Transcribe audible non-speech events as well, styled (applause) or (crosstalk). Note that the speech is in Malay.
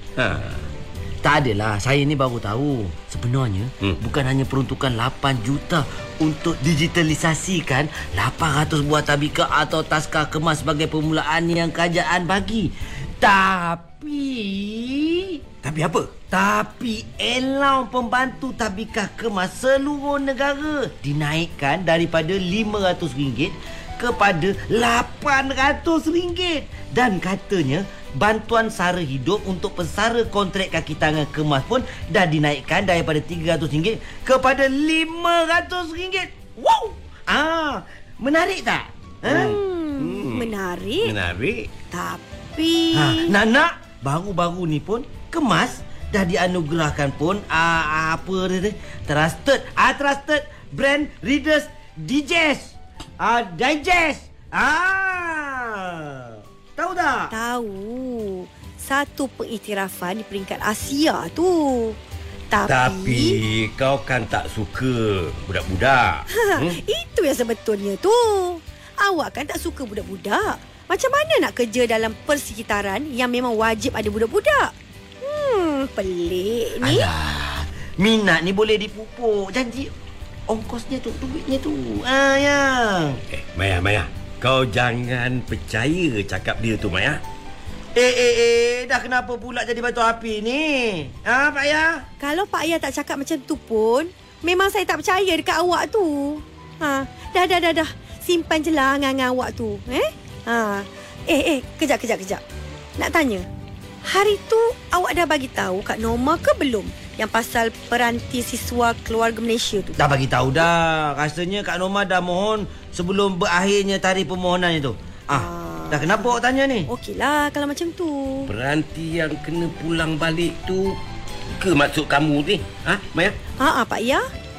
Ha. Tak adalah. Saya ni baru tahu. Sebenarnya, Hmm. bukan hanya peruntukan 8 juta untuk digitalisasikan 800 buah tabika atau taska kemas sebagai permulaan yang kerajaan bagi. Tapi... Tapi apa? Tapi elau pembantu tabika kemas seluruh negara dinaikkan daripada RM500 kepada RM800 dan katanya bantuan sara hidup untuk pesara kontrak kaki tangan kemas pun dah dinaikkan daripada RM300 kepada RM500. Wow! Ah, menarik tak? Ha? Hmm, menarik. Menarik. Tapi Ha, nak-nak baru-baru ni pun kemas dah dianugerahkan pun uh, apa dia tu? Trusted, ah trusted brand readers digest. Ah digest. Ah. Tahu tak? tahu satu pengiktirafan di peringkat Asia tu. Tapi, Tapi kau kan tak suka budak-budak. (laughs) ha, Hmm? itu yang sebetulnya tu. Awak kan tak suka budak-budak. Macam mana nak kerja dalam persekitaran yang memang wajib ada budak-budak? Hmm, pelik ni. Alah, minat ni boleh dipupuk. Janji ongkosnya tu, duitnya tu. Ah, yang. Eh, Maya, Maya. Kau jangan percaya cakap dia tu, Maya. Eh, eh, eh, dah kenapa pula jadi batu api ni? Ha, Pak Ya? Kalau Pak Ayah tak cakap macam tu pun, memang saya tak percaya dekat awak tu. Ha, dah dah dah dah. Simpan je lah angan awak tu. Eh? Ha. Eh, eh, kejap kejap kejap. Nak tanya. Hari tu awak dah bagi tahu kat Norma ke belum yang pasal peranti siswa keluarga Malaysia tu? Dah bagi tahu dah. Rasanya Kak Norma dah mohon sebelum berakhirnya tarikh permohonannya tu. Ah, Ah. dah kenapa awak tanya ni? Okeylah kalau macam tu. Peranti yang kena pulang balik tu ke maksud kamu ni? Ha, Maya? Ha, ha Pak Ya.